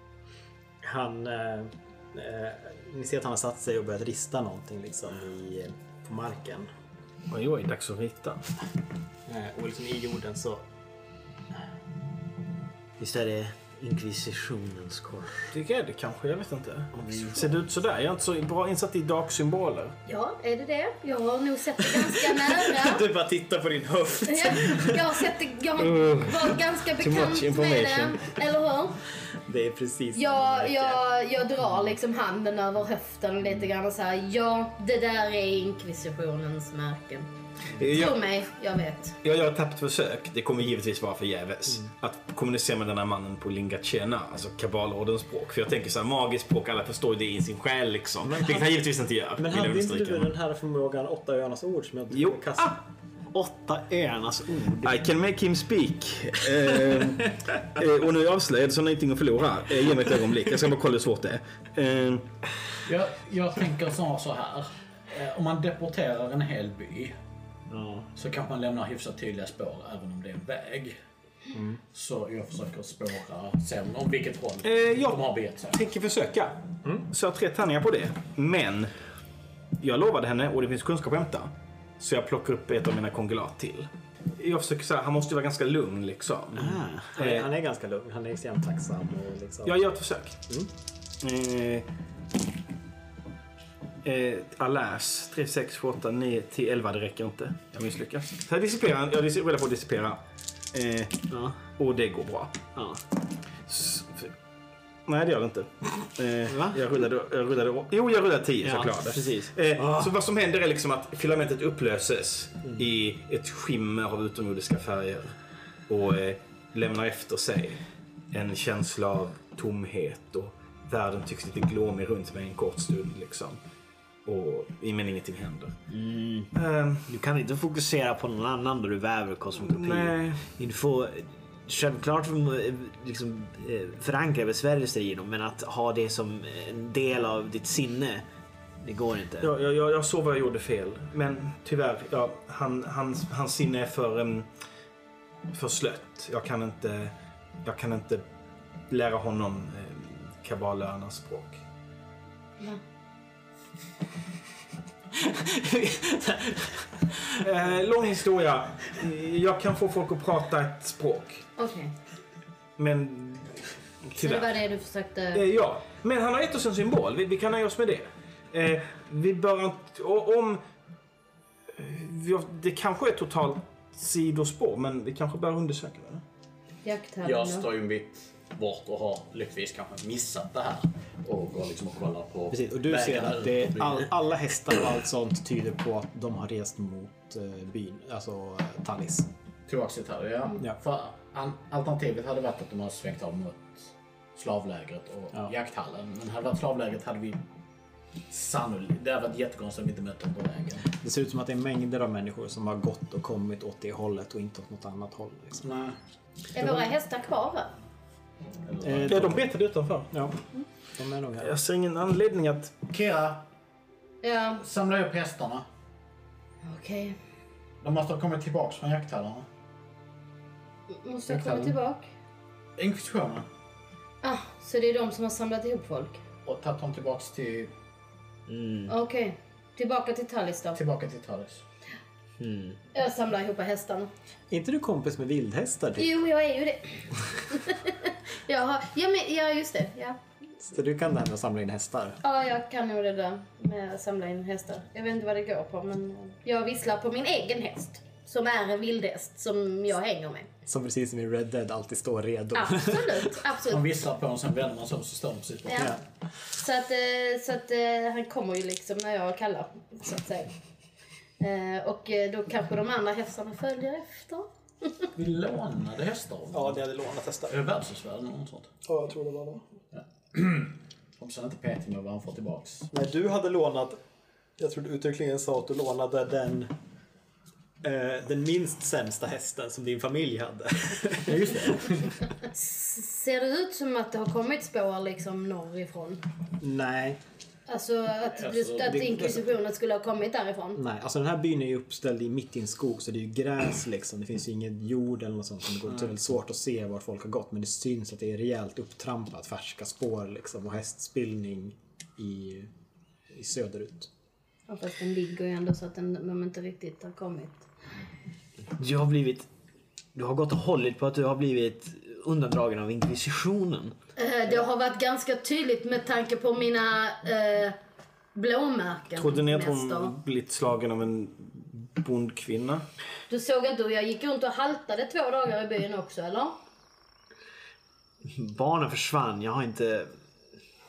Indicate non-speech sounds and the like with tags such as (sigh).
Han, eh, eh, ni ser att han har satt sig och börjat rista någonting liksom i, på marken. Oj, oj, dags att rita. Eh, och liksom i jorden så Visst är det inkvisitionens kors? Tycker jag det kanske? Jag vet inte. Ser det ut sådär? Jag är inte så bra insatt i dagsymboler. Ja, är det det? Jag har nog sett det ganska nära. (laughs) Du bara tittar på din höft. Ja, Jag har sett det, jag har varit ganska bekant med information. det. Eller hur? Det är precis samma Jag, märke. jag, jag drar liksom handen över höften lite grann och säger ja, det där är inkvisitionens märken. Tro Jag, mig, jag vet. jag gör ett tappt försök. Det kommer givetvis vara förgäves. Att kommunicera med den här mannen på lingachena, alltså kabalordens språk. För jag tänker så här, magiskt språk, alla förstår ju det i sin själ liksom. Vilket han givetvis inte gör. Men vill jag hade inte understryka. du den här förmågan, åtta öarnas ord, som jag Jo. kastade? Åtta öarnas ord. I can make him speak. Eh, eh, och nu är jag avslöjad så har ni ingenting att förlora. Eh, ge mig ett ögonblick. Jag ska bara kolla hur svårt det är. Eh, Jag, jag tänker snarare så här. Eh, Om man deporterar en hel by Ja. så kanske man lämnar hyfsat tydliga spår även om det är en väg. Så jag försöker spåra sen om vilket håll Eh, ja. de har begett sig. tänker försöka. Så jag har tre tärningar på det. Men jag lovade henne och det finns kunskap att hämta. Så jag plockar upp ett av mina kongelat till. Jag försöker så här, han måste ju vara ganska lugn liksom. Han är, han är ganska lugn, han är extremt tacksam och liksom... Jag gör ett försök. Eh, eh, alas, 3, 6, 7, 8, 9, 10, 11. Det räcker inte. Jag misslyckas. Så jag dissiperar. Jag dis- rullar på att dissipera. Eh, Ja. och det går bra. ja. S- f- Nej, det gör det inte. Va? Eh, jag rullade... Jag rullade å- jo, jag rullade 10 så Ja, jag klarade. precis. Ah. Eh, Så vad som händer är liksom att filamentet upplöses i ett skimmer av utomjordiska färger och eh, lämnar efter sig en känsla av tomhet och världen tycks lite glåmig runt mig en kort stund. Liksom. Och, men ingenting händer. Du kan inte fokusera på någon annan när du väver kosmografier. Nej. Du får självklart eh, liksom, eh, förankra besvärjelser i dem men att ha det som eh, en del av ditt sinne, det går inte. Jag, jag, jag, jag såg vad jag gjorde fel. Men tyvärr, ja, han, hans, hans sinne är för, em, för slött. Jag kan inte, jag kan inte lära honom um, kabbalöarnas språk. Eh, lång historia. Jag kan få folk att prata ett språk. Okej, Men så det tyvärr. var det du Eh, försökte... ja, men han har gett oss en symbol. Vi, vi kan nöja oss med det. Eh, vi bör inte... och Om... eh, vi har- Det kanske är totalt sidospår, men vi kanske bör undersöka det. Jag Jakthörna. står ju en bit bort och har lyckligtvis kanske missat det här. Och går liksom och kollar på Precis, och du ser vägarna att ut det ur är byn. all, alla hästar och allt sånt tyder på att de har rest mot eh, byn, alltså eh, Tallis. Tillbaks till Terry, ja. Ja. För an- alternativet hade varit att de hade svängt av mot slavlägret och Ja. jakthallen. Men hade det varit slavlägret hade vi sannolikt... Det hade varit jättekonstigt om vi inte mött dem på vägen. Det ser ut som att det är mängder av människor som har gått och kommit åt det hållet och inte åt något annat håll. Liksom. Nej. Är våra hästar kvar här? Eh, Ja, de betade utanför. ja, de är nog här. Jag ser ingen anledning att... Kira, Ja, samla upp hästarna. okej. De måste ha kommit tillbaks från jakthallarna. Måste jag komma tillbaka? Inkvisitionen. Ah, så det är de som har samlat ihop folk? Och tagit dem tillbaks till, Mm. Okej. Tillbaka till Tallis då. tillbaka till Talis. Jag samlar ihop hästarna. Är inte du kompis med vildhästar? Typ? Jo, jag är (laughs) ju det. jag har, ja, men, ja, just det. Ja. Så du kan det här med att samla in hästar? ja, jag kan nog det där med att samla in hästar. Jag vet inte vad det går på, men eh, jag visslar på min egen häst. Som är en vildhäst som jag (laughs) hänger med. Som precis som i Red Dead alltid står redo. Absolut, De absolut. visslar på en sen vänder man sig om så står de precis på. Ja. Så att, eh, så att eh, han kommer ju liksom när jag kallar, så att säga. Eh, Och eh, då kanske de andra hästarna följer efter. Vi lånade hästar av dem. Ja, ni hade lånat hästar. Är det världshusvärden eller något sånt? Ja, jag tror det var det. Om sen inte petig med vad han får tillbaks. Nej, du hade lånat, jag tror du uttryckligen sa att du lånade den eh, den minst sämsta hästen som din familj hade. Ja, just det. Ser det ut som att det har kommit spår liksom norrifrån? nej, Alltså att, Alltså, att det- inkvisitionen skulle ha kommit därifrån? nej. Alltså den här byn är ju uppställd i mitt i en skog så det är ju gräs liksom. Det finns ju ingen jord eller något sånt som det går. Så det är väl svårt att se var folk har gått men det syns att det är rejält upptrampat färska spår liksom och hästspillning i, i söderut. Ja, fast den ligger ju ändå så att den, de inte riktigt har kommit. Du har blivit... Du har gått och hållit på att du har blivit undandragen av inkvisitionen. Eh, Det har varit ganska tydligt med tanke på mina eh, blåmärken. Trodde ni att mäster. hon blivit slagen av en bondkvinna? Du såg inte hur jag gick runt och haltade två dagar i byn också, eller? Barnen försvann. Jag har inte...